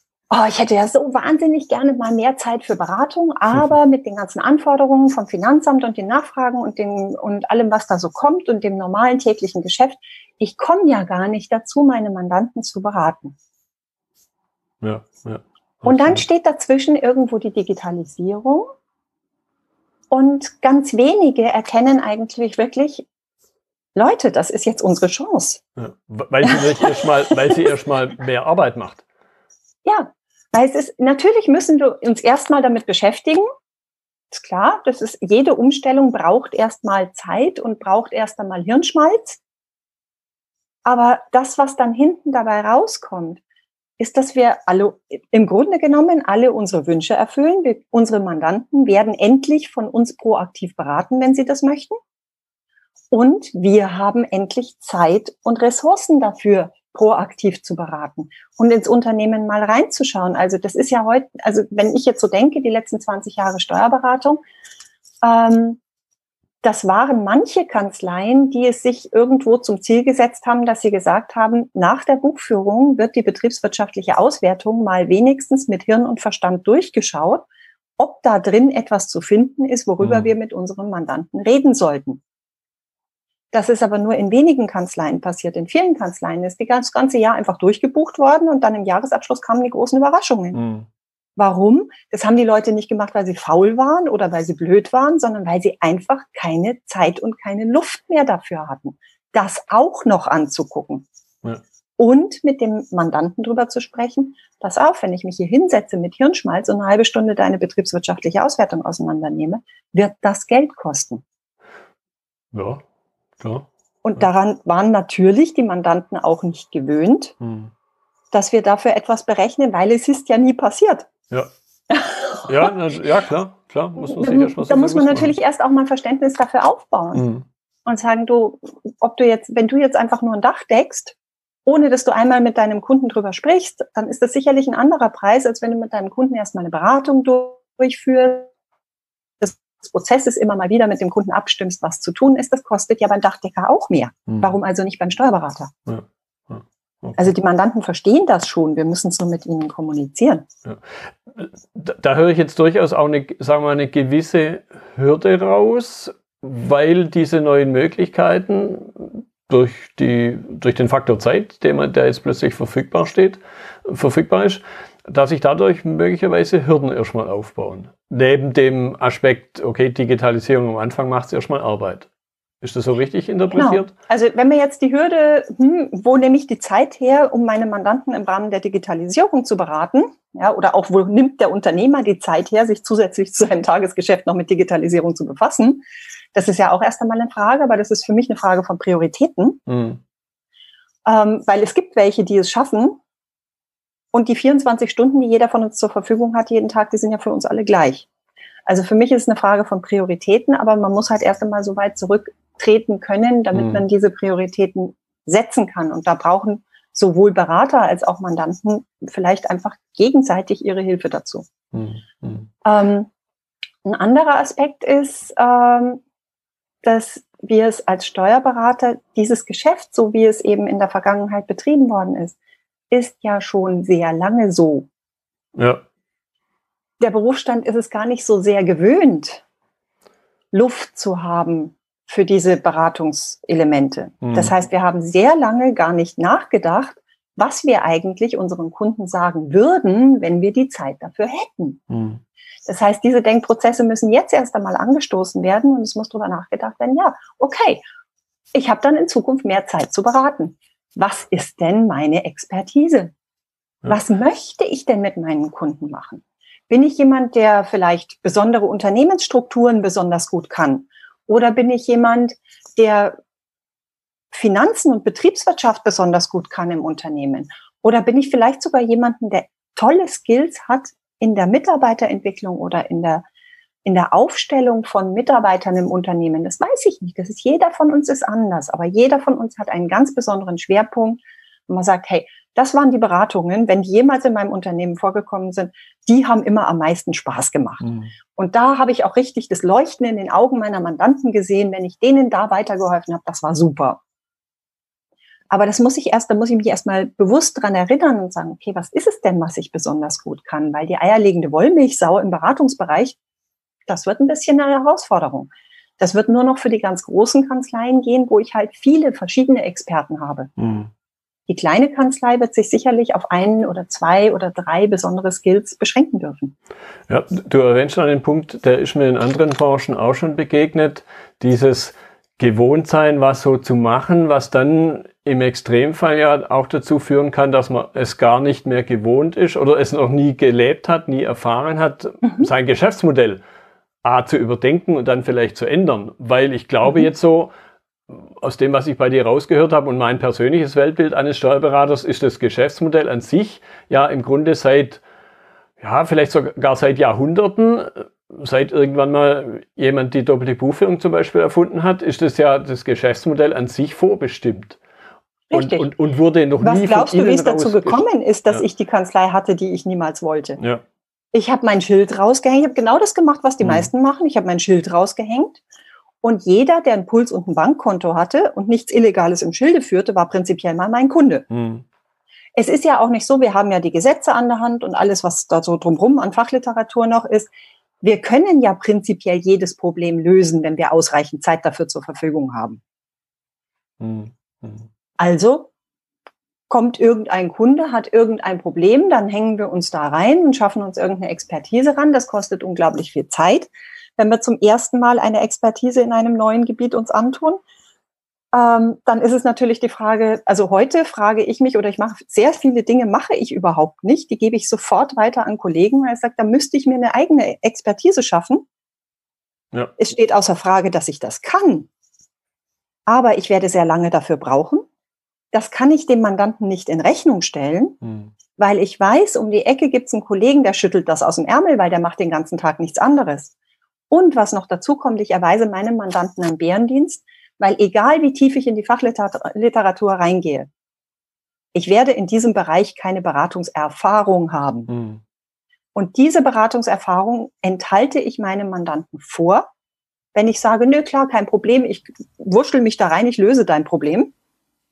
oh, ich hätte ja so wahnsinnig gerne mal mehr Zeit für Beratung, aber mit den ganzen Anforderungen vom Finanzamt und den Nachfragen und, den, und allem, was da so kommt und dem normalen täglichen Geschäft, ich komme ja gar nicht dazu, meine Mandanten zu beraten. Ja, ja. Und dann steht dazwischen irgendwo die Digitalisierung. Und ganz wenige erkennen eigentlich wirklich, Leute, das ist jetzt unsere Chance. Ja, weil sie erst mal, weil sie erst mal mehr Arbeit macht. Ja, weil es ist, natürlich müssen wir uns erstmal damit beschäftigen. Ist klar, das ist, jede Umstellung braucht erstmal Zeit und braucht erst einmal Hirnschmalz. Aber das, was dann hinten dabei rauskommt, ist, dass wir alle, im Grunde genommen alle unsere Wünsche erfüllen. Wir, unsere Mandanten werden endlich von uns proaktiv beraten, wenn sie das möchten. Und wir haben endlich Zeit und Ressourcen dafür, proaktiv zu beraten und ins Unternehmen mal reinzuschauen. Also das ist ja heute, also wenn ich jetzt so denke, die letzten 20 Jahre Steuerberatung, ähm, das waren manche Kanzleien, die es sich irgendwo zum Ziel gesetzt haben, dass sie gesagt haben, nach der Buchführung wird die betriebswirtschaftliche Auswertung mal wenigstens mit Hirn und Verstand durchgeschaut, ob da drin etwas zu finden ist, worüber mhm. wir mit unserem Mandanten reden sollten. Das ist aber nur in wenigen Kanzleien passiert. In vielen Kanzleien ist das ganze Jahr einfach durchgebucht worden und dann im Jahresabschluss kamen die großen Überraschungen. Mhm. Warum? Das haben die Leute nicht gemacht, weil sie faul waren oder weil sie blöd waren, sondern weil sie einfach keine Zeit und keine Luft mehr dafür hatten, das auch noch anzugucken. Ja. Und mit dem Mandanten drüber zu sprechen, pass auf, wenn ich mich hier hinsetze mit Hirnschmalz und eine halbe Stunde deine betriebswirtschaftliche Auswertung auseinandernehme, wird das Geld kosten. Ja, klar. Und daran waren natürlich die Mandanten auch nicht gewöhnt, hm. dass wir dafür etwas berechnen, weil es ist ja nie passiert. Ja. Ja, ja klar, klar, muss man sich Da muss man natürlich machen. erst auch mal Verständnis dafür aufbauen mhm. und sagen, du, ob du jetzt, wenn du jetzt einfach nur ein Dach deckst, ohne dass du einmal mit deinem Kunden drüber sprichst, dann ist das sicherlich ein anderer Preis, als wenn du mit deinem Kunden erstmal eine Beratung durchführst, Prozesses immer mal wieder mit dem Kunden abstimmst, was zu tun ist, das kostet ja beim Dachdecker auch mehr. Mhm. Warum also nicht beim Steuerberater? Ja. Okay. Also die Mandanten verstehen das schon, wir müssen es nur mit ihnen kommunizieren. Ja. Da, da, höre ich jetzt durchaus auch eine, sagen wir, eine gewisse Hürde raus, weil diese neuen Möglichkeiten durch, die, durch den Faktor Zeit, der, der jetzt plötzlich verfügbar steht, verfügbar ist, dass sich dadurch möglicherweise Hürden erstmal aufbauen. Neben dem Aspekt, okay, Digitalisierung am Anfang macht es erstmal Arbeit. Ist das so richtig interpretiert? Genau. Also wenn wir jetzt die Hürde, hm, wo nehme ich die Zeit her, um meine Mandanten im Rahmen der Digitalisierung zu beraten? Ja, oder auch wo nimmt der Unternehmer die Zeit her, sich zusätzlich zu seinem Tagesgeschäft noch mit Digitalisierung zu befassen? Das ist ja auch erst einmal eine Frage, aber das ist für mich eine Frage von Prioritäten. Mhm. Ähm, weil es gibt welche, die es schaffen. Und die 24 Stunden, die jeder von uns zur Verfügung hat, jeden Tag, die sind ja für uns alle gleich. Also für mich ist es eine Frage von Prioritäten, aber man muss halt erst einmal so weit zurücktreten können, damit mhm. man diese Prioritäten setzen kann. Und da brauchen sowohl Berater als auch Mandanten vielleicht einfach gegenseitig ihre Hilfe dazu. Mhm. mhm. Ähm, ein anderer Aspekt ist, ähm, dass wir es als Steuerberater, dieses Geschäft, so wie es eben in der Vergangenheit betrieben worden ist, ist ja schon sehr lange so. Ja. Der Berufsstand ist es gar nicht so sehr gewöhnt, Luft zu haben für diese Beratungselemente. Mhm. Das heißt, wir haben sehr lange gar nicht nachgedacht, was wir eigentlich unseren Kunden sagen würden, wenn wir die Zeit dafür hätten. Mhm. Das heißt, diese Denkprozesse müssen jetzt erst einmal angestoßen werden und es muss darüber nachgedacht werden, ja, okay, ich habe dann in Zukunft mehr Zeit zu beraten. Was ist denn meine Expertise? Ja. Was möchte ich denn mit meinen Kunden machen? Bin ich jemand, der vielleicht besondere Unternehmensstrukturen besonders gut kann? Oder bin ich jemand, der Finanzen und Betriebswirtschaft besonders gut kann im Unternehmen? Oder bin ich vielleicht sogar jemanden, der tolle Skills hat in der Mitarbeiterentwicklung oder in der, in der Aufstellung von Mitarbeitern im Unternehmen, das weiß ich nicht. Das ist jeder von uns ist anders, aber jeder von uns hat einen ganz besonderen Schwerpunkt. Und man sagt, hey, das waren die Beratungen, wenn die jemals in meinem Unternehmen vorgekommen sind, die haben immer am meisten Spaß gemacht. Mhm. Und da habe ich auch richtig das Leuchten in den Augen meiner Mandanten gesehen, wenn ich denen da weitergeholfen habe, das war super. Aber das muss ich erst, da muss ich mich erstmal bewusst dran erinnern und sagen, okay, was ist es denn, was ich besonders gut kann? Weil die eierlegende Wollmilchsau im Beratungsbereich, das wird ein bisschen eine Herausforderung. Das wird nur noch für die ganz großen Kanzleien gehen, wo ich halt viele verschiedene Experten habe. Mhm. Die kleine Kanzlei wird sich sicherlich auf einen oder zwei oder drei besondere Skills beschränken dürfen. Ja, du erwähnst schon den Punkt, der ist mir in anderen Branchen auch schon begegnet. Dieses gewohnt sein, was so zu machen, was dann im Extremfall ja auch dazu führen kann, dass man es gar nicht mehr gewohnt ist oder es noch nie gelebt hat, nie erfahren hat, mhm. sein Geschäftsmodell A zu überdenken und dann vielleicht zu ändern. Weil ich glaube mhm. jetzt so, aus dem, was ich bei dir rausgehört habe und mein persönliches Weltbild eines Steuerberaters, ist das Geschäftsmodell an sich ja im Grunde seit, ja, vielleicht sogar seit Jahrhunderten seit irgendwann mal jemand die doppelte Buchführung zum Beispiel erfunden hat, ist das ja das Geschäftsmodell an sich vorbestimmt. Richtig. Und, und, und wurde noch Was nie glaubst du, wie es dazu gekommen ist, dass ja. ich die Kanzlei hatte, die ich niemals wollte? Ja. Ich habe mein Schild rausgehängt. Ich habe genau das gemacht, was die mhm. meisten machen. Ich habe mein Schild rausgehängt. Und jeder, der einen Puls und ein Bankkonto hatte und nichts Illegales im Schilde führte, war prinzipiell mal mein Kunde. Mhm. Es ist ja auch nicht so, wir haben ja die Gesetze an der Hand und alles, was da so drumherum an Fachliteratur noch ist wir können ja prinzipiell jedes Problem lösen, wenn wir ausreichend Zeit dafür zur Verfügung haben. Mhm. Also kommt irgendein Kunde, hat irgendein Problem, dann hängen wir uns da rein und schaffen uns irgendeine Expertise ran. Das kostet unglaublich viel Zeit, wenn wir zum ersten Mal eine Expertise in einem neuen Gebiet uns antun ähm, dann ist es natürlich die Frage, also heute frage ich mich oder ich mache sehr viele Dinge, mache ich überhaupt nicht, die gebe ich sofort weiter an Kollegen, weil ich sage, da müsste ich mir eine eigene Expertise schaffen. Ja. Es steht außer Frage, dass ich das kann, aber ich werde sehr lange dafür brauchen. Das kann ich dem Mandanten nicht in Rechnung stellen, hm. weil ich weiß, um die Ecke gibt es einen Kollegen, der schüttelt das aus dem Ärmel, weil der macht den ganzen Tag nichts anderes. Und was noch dazu kommt, ich erweise meinem Mandanten einen Bärendienst, weil egal wie tief ich in die Fachliteratur reingehe, ich werde in diesem Bereich keine Beratungserfahrung haben. Mhm. Und diese Beratungserfahrung enthalte ich meinem Mandanten vor, wenn ich sage, nö, klar, kein Problem, ich wurschtel mich da rein, ich löse dein Problem,